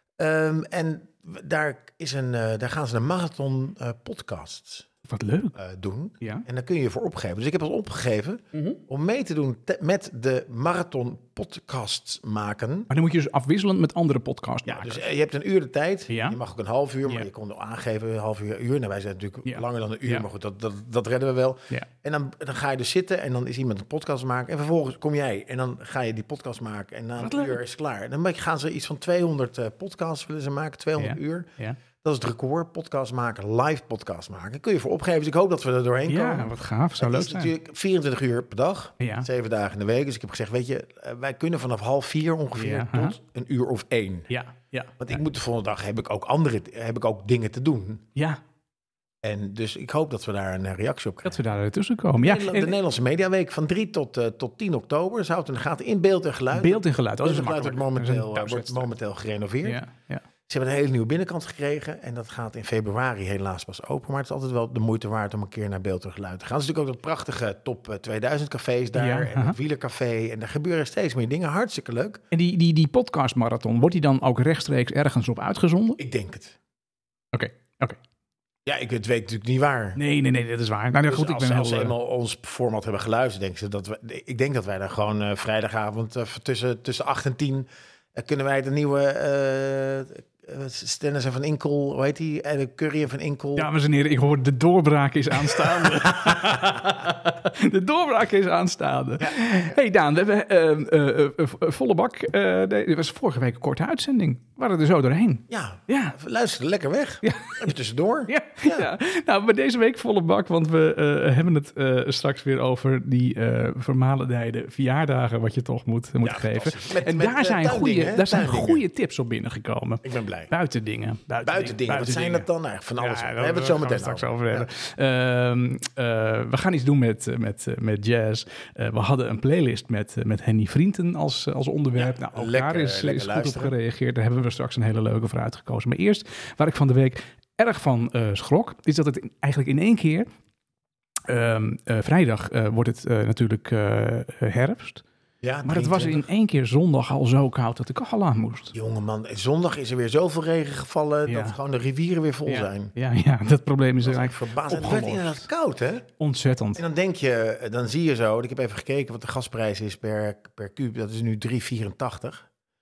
Ehm en w- daar, is een, eh, daar gaan ze een marathon eh, podcast Wat leuk. eh, doen. Ja. Mhm. En daar kun je je voor opgeven. Dus ik heb al opgegeven om mee te doen te- met de marathon podcast maken. Maar dan moet je dus afwisselend met andere podcasts Ja, maken. dus eh, je hebt een uur de tijd. Ja. Je mag ook een half uur, maar Ja. je kon aangeven een half uur, een uur. Nou, wij zijn natuurlijk Ja. langer dan een uur, Ja. maar goed, dat, dat, dat redden we wel. Ja. En dan, dan ga je dus zitten en dan is iemand een podcast maken. En vervolgens kom jij en dan ga je die podcast maken. En na Wat een leuk. uur is het klaar. En dan ben- gaan ze iets van 200 eh, podcasts willen ze maken, 200 Ja. uur. Ja. Dat is het record, podcast maken, live podcast maken. Daar kun je voor opgeven, dus ik hoop dat we er doorheen komen. ja, wat gaaf. Zou Het leuk is zijn. natuurlijk 24 uur per dag, Ja. zeven dagen in de week. Dus ik heb gezegd, weet je, eh, wij kunnen vanaf half vier ongeveer Ja, tot een uur of één. Ja, ja. Want ik moet de volgende dag heb ik ook andere heb ik ook dingen te doen. ja, En dus ik hoop dat we daar een eh, reactie op dat krijgen. we daar tussen komen. Ja, De en- Nederlandse Mediaweek van 3 tot, eh, tot 10 oktober. Ze houdt in de gaten in beeld en geluid. beeld en geluid. Oh, Beeld dat is en geluid wordt makkelijk. Dat is een momenteel, eh, wordt thuiswedstrijd. momenteel gerenoveerd. Ja, ja. Ze hebben een hele nieuwe binnenkant gekregen. En dat gaat in februari helaas pas open. Maar het is altijd wel de moeite waard om een keer naar beeld en geluid te gaan. Het is natuurlijk ook dat prachtige top eh, 2000 cafés daar. Ja, en aha. het wielercafé. En er gebeuren steeds meer dingen. Hartstikke leuk. En die, die, die podcastmarathon, wordt die dan ook rechtstreeks ergens op uitgezonden? Ik denk het. Oké, oké. Ja, ik het weet natuurlijk niet waar. Nee, nee, nee, dat is waar. Nou, ja, Dus goed, ik als, ben als heel... ze eh, eenmaal ons format hebben geluisterd, denken ze dat we. Ik denk dat wij daar gewoon eh, vrijdagavond eh, tussen, tussen 8 en 10 eh, kunnen wij de nieuwe eh, eh, Stennis en Van Inkel, hoe heet die? En de Curry en Van Inkel. Dames en heren, ik hoor de doorbraak is aanstaande. de doorbraak is aanstaande. Hey Daan, we hebben eh, eh, eh, eh, volle bak. eh, nee, Dit was vorige week een korte uitzending. We waren er zo doorheen. Ja, Ja. luister, lekker weg. Ja. Even tussendoor. Ja, ja. nou, maar deze week volle bak, want we eh, hebben het eh, straks weer over die eh vermalendijde verjaardagen, wat je toch moet, eh, moet Ja, geven. fantastisch. Met- en met, daar eh, zijn, tuindingen, goede, hè? daar zijn Tuindingen. goede tips op binnengekomen. Ik ben blij. Buitendingen. Buitendingen. Buitendingen, wat zijn dat dan? Nou, van alles. Ja, we daar hebben het gaan zo meteen straks over hebben. Ehm, eh, we gaan iets doen met, eh, met, eh, met jazz. Eh, we hadden een playlist met, eh, met Henny Vrienden als, eh, als onderwerp. nou, ook lekker, daar is, lekker is goed op luisteren. gereageerd. Daar hebben we straks een hele leuke voor uitgekozen. Maar eerst, waar ik van de week erg van eh, schrok, is dat het in- eigenlijk in één keer... ehm, eh, vrijdag eh, wordt het eh, natuurlijk eh, herfst. Ja, Maar het was 23. in één keer zondag al zo koud dat de kachel aan moest. Jongeman, zondag is er weer zoveel regen gevallen Ja. dat gewoon de rivieren weer vol zijn. Ja, ja, dat probleem is er Ik eigenlijk verbaasd. Het werd opgelost. inderdaad koud, hè? ontzettend. En dan denk je, eh, dan zie je zo, ik heb even gekeken wat de gasprijs is per, per kuub. Dat is nu 3,84.